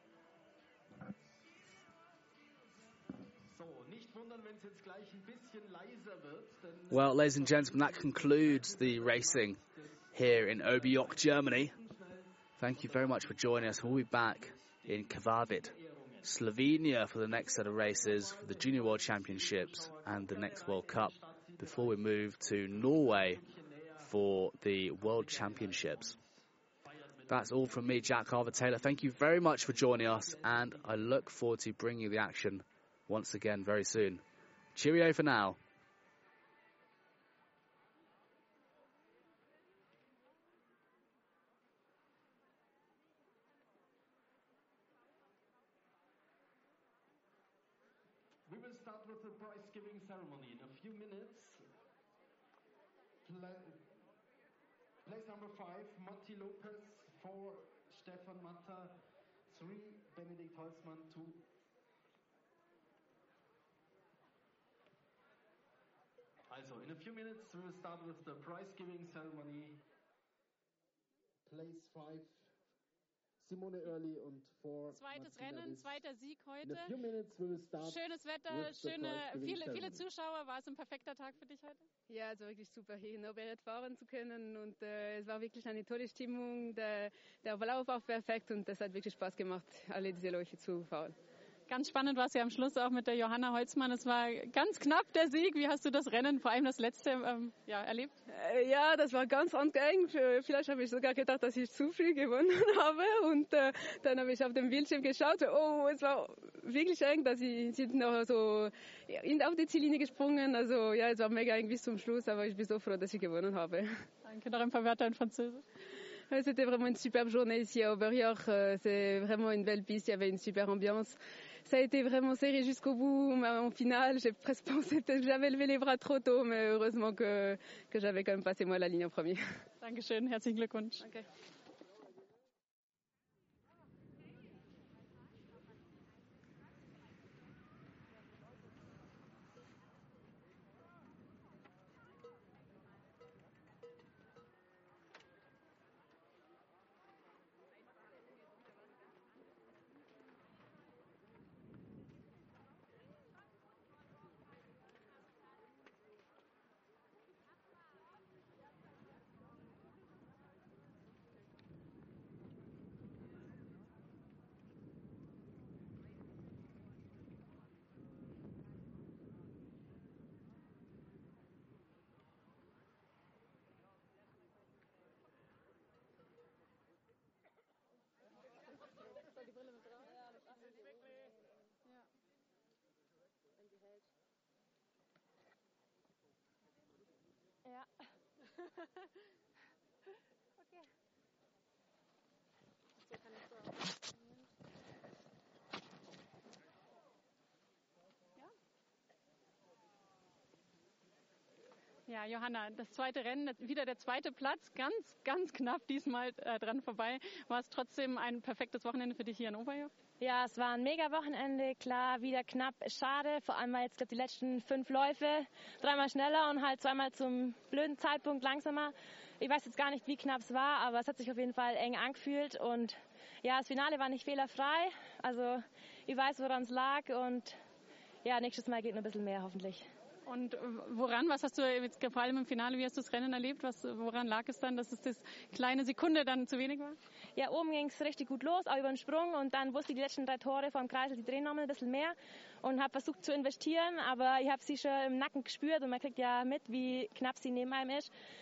Well, ladies and gentlemen, that concludes the racing here in Oberjoch, Germany. Thank you very much for joining us. We'll be back in Krvavec, Slovenia for the next set of races for the Junior World Championships and the next World Cup before we move to Norway for the World Championships. That's all from me, Jack Harvey Taylor. Thank you very much for joining us, and I look forward to bringing you the action once again very soon. Cheerio for now. We will start with the prize giving ceremony in a few minutes. Pla- place number five, Matti Lopez. Four, Stefan Matter. Three, Benedikt Holzmann. Two. Also, in a few minutes, we will start with the prize giving ceremony. Place five, Simone Early und four. Zweites Martina Rennen, Wiss. zweiter Sieg heute. Schönes Wetter, schöne, viele, viele. Zuschauer. War es ein perfekter Tag für dich heute? Ja, also wirklich super hier in Oberett fahren zu können und äh, es war wirklich eine tolle Stimmung. Der, der Verlauf auch perfekt und es hat wirklich Spaß gemacht, alle diese Läufe zu fahren. Ganz spannend war es ja am Schluss auch mit der Johanna Holzmann. Es war ganz knapp der Sieg. Wie hast du das Rennen, vor allem das letzte, ähm, ja, erlebt? Äh, ja, das war ganz eng. Vielleicht habe ich sogar gedacht, dass ich zu viel gewonnen habe und äh, dann habe ich auf dem Bildschirm geschaut. Oh, es war wirklich eng, dass sie sind noch so in, auf die Ziellinie gesprungen. Also ja, es war mega eng bis zum Schluss, aber ich bin so froh, dass ich gewonnen habe. Danke, noch ein paar Wörter in Französisch. C'était vraiment une superbe journée ici à Oberjoch. Euh, C'est vraiment une belle piste, il y avait une super ambiance. Ça a été vraiment serré jusqu'au bout. En finale, j'ai presque pensé que j'avais levé les bras trop tôt, mais heureusement que, que j'avais quand même passé moi la ligne en premier. Dankeschön, herzlichen Glückwunsch. Okay. Ja? Ja, Johanna, das zweite Rennen, wieder der zweite Platz, ganz, ganz knapp diesmal äh, dran vorbei. War es trotzdem ein perfektes Wochenende für dich hier in Oberhof? Ja, es war ein mega Wochenende, klar, wieder knapp, schade, vor allem weil jetzt glaub, die letzten fünf Läufe dreimal schneller und halt zweimal zum blöden Zeitpunkt langsamer. Ich weiß jetzt gar nicht, wie knapp es war, aber es hat sich auf jeden Fall eng angefühlt. Und ja, das Finale war nicht fehlerfrei, also ich weiß, woran es lag. Und ja, nächstes Mal geht noch ein bisschen mehr hoffentlich. Und woran, was hast du jetzt vor allem im Finale, wie hast du das Rennen erlebt? Was, woran lag es dann, dass es das kleine Sekunde dann zu wenig war? Ja, oben ging es richtig gut los, auch über den Sprung und dann wusste ich die letzten drei Tore vor dem Kreisel, die drehen nochmal ein bisschen mehr und habe versucht zu investieren, aber ich habe sie schon im Nacken gespürt und man kriegt ja mit, wie knapp sie neben einem ist.